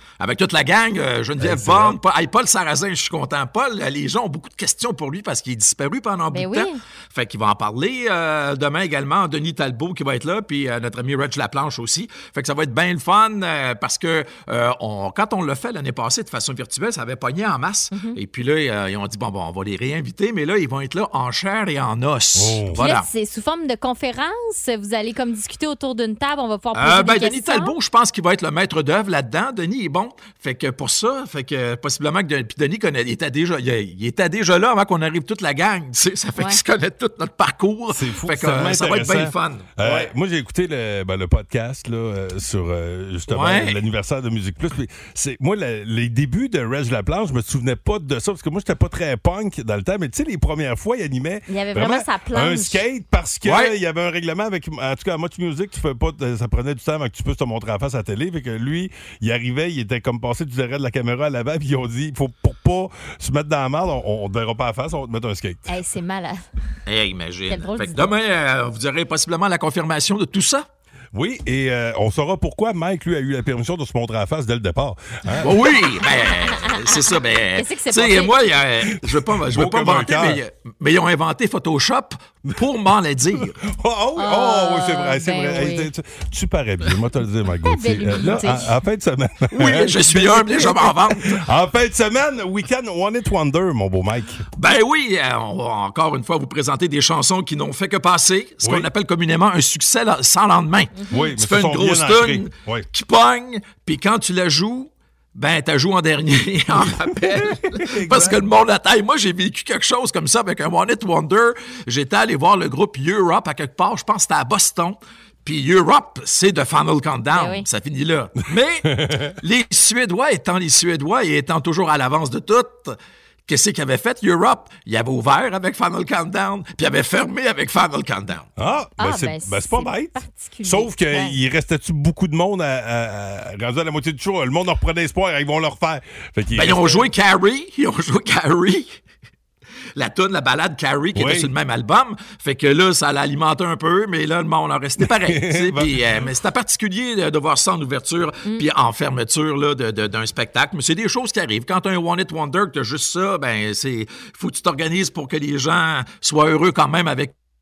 Avec toute la gang, euh, Geneviève Excellent. Borne, Paul, hey, Paul Sarrazin, je suis content. Paul, euh, les gens ont beaucoup de questions pour lui parce qu'il est disparu pendant Ben oui. beaucoup de temps. Fait qu'il va en parler. euh, demain également, Denis Talbot qui va être là, puis euh, notre ami Reg Laplanche aussi. Fait que ça va être bien le fun euh, parce que euh, on- quand on l'a fait l'année passée de façon virtuelle, ça avait pogné en masse. Mhm. Et puis là, euh, ils ont dit, bon, bon, on va les réinviter, mais là, ils vont être là en chair et en os. Puis Voilà. là, c'est sous forme de conférence. Vous allez comme discuter autour d'une table. On va pouvoir poser Euh, ben, des Denis questions. Talbot, je pense qu'il va être le maître d'œuvre là-dedans. Denis est bon. Fait que pour ça, fait que euh, possiblement que puis Denis connaît, il était déjà, il, il était déjà là avant qu'on arrive toute la gang. Tu sais, ça fait Ouais. qu'il connaît tout notre parcours. C'est fou. Fait que, Extrêmement euh, ça va être bien le intéressant. fun. Euh, Ouais. Moi, j'ai écouté le, ben, le podcast là, euh, sur euh, justement Ouais. l'anniversaire de Musique Plus. Puis c'est moi la- les débuts de Reg Laplanche, je me souvenais pas de ça parce que moi, j'étais pas très punk dans le temps. Mais tu sais, les premières fois, il animait Il y avait vraiment sa planche. un skate parce que Ouais. il y avait un règlement avec en tout cas à Much Music, tu fais pas, de- ça prenait du temps avant que tu puisses te montrer en face à la télé. Fait que lui, il arrivait, il était comme passé du arrêt de la caméra à l'avant, puis ils ont dit, faut pour pas se mettre dans la merde, on, on te verra pas en face, on va te mettre un skate. Hey, c'est malade. Hey, imagine. Quelle drôle Fait que d'idée. demain, euh, vous aurez possiblement la confirmation de tout ça. Oui, et euh, on saura pourquoi Mike, lui, a eu la permission de se montrer à la face dès le départ. Hein? Bon, oui, ben, c'est ça. Ben, Qu'est-ce que c'est tu sais, passé? moi, il y a- je veux pas, je veux Beau pas me comme un vanter, cœur. mais, euh, mais ils ont inventé Photoshop pour m'en le dire. Oh, oh, oui, oh, Ah, oui, c'est vrai, c'est ben vrai. oui. Hey, tu, tu parais bien, moi, te le dire, Mike Gauthier. belle Euh, là, humilité. en, en fin de semaine. Oui, je suis humble et je m'en vante. En fin de semaine, week-end One It Wonder, mon beau Mike. Ben oui, euh, on va encore une fois vous présenter des chansons qui n'ont fait que passer, ce Oui. qu'on appelle communément un succès la- sans lendemain. Oui, mais tu ça, fais sont une grosse bien ancrés. tune Oui. qui pogne, puis quand tu la joues, ben, t'as joué en dernier, en rappel. Parce que le monde la taille. Moi, j'ai vécu quelque chose comme ça avec un One It Wonder. J'étais allé voir le groupe Europe à quelque part, je pense que c'était à Boston. Puis Europe, c'est The Final Countdown. Ben oui. Ça finit là. Mais les Suédois, étant les Suédois et étant toujours à l'avance de tout, qu'est-ce qu'ils avaient fait, Europe? Ils avaient ouvert avec Final Countdown, puis ils avaient fermé avec Final Countdown. Ah, ben Ah, c'est ben, ben, c'est pas bête. Sauf Ouais. qu'il restait-tu beaucoup de monde à, à- à- rendu à la moitié du show? Le monde en reprenait espoir, ils vont le refaire. Fait qu'il Ben, ils ont restait- joué Carrie, ils ont joué Carrie. La tune, la balade Carrie qui Oui. était sur le même album. Fait que là, ça l'alimentait un peu, mais là, le monde en restait pareil. tu sais. Bon. Puis, euh, mais c'était particulier de, de voir ça en ouverture puis en fermeture là, de- de- d'un spectacle. Mais c'est des choses qui arrivent. Quand t'as un One It Wonder, que t'as juste ça, ben c'est faut que tu t'organises pour que les gens soient heureux quand même avec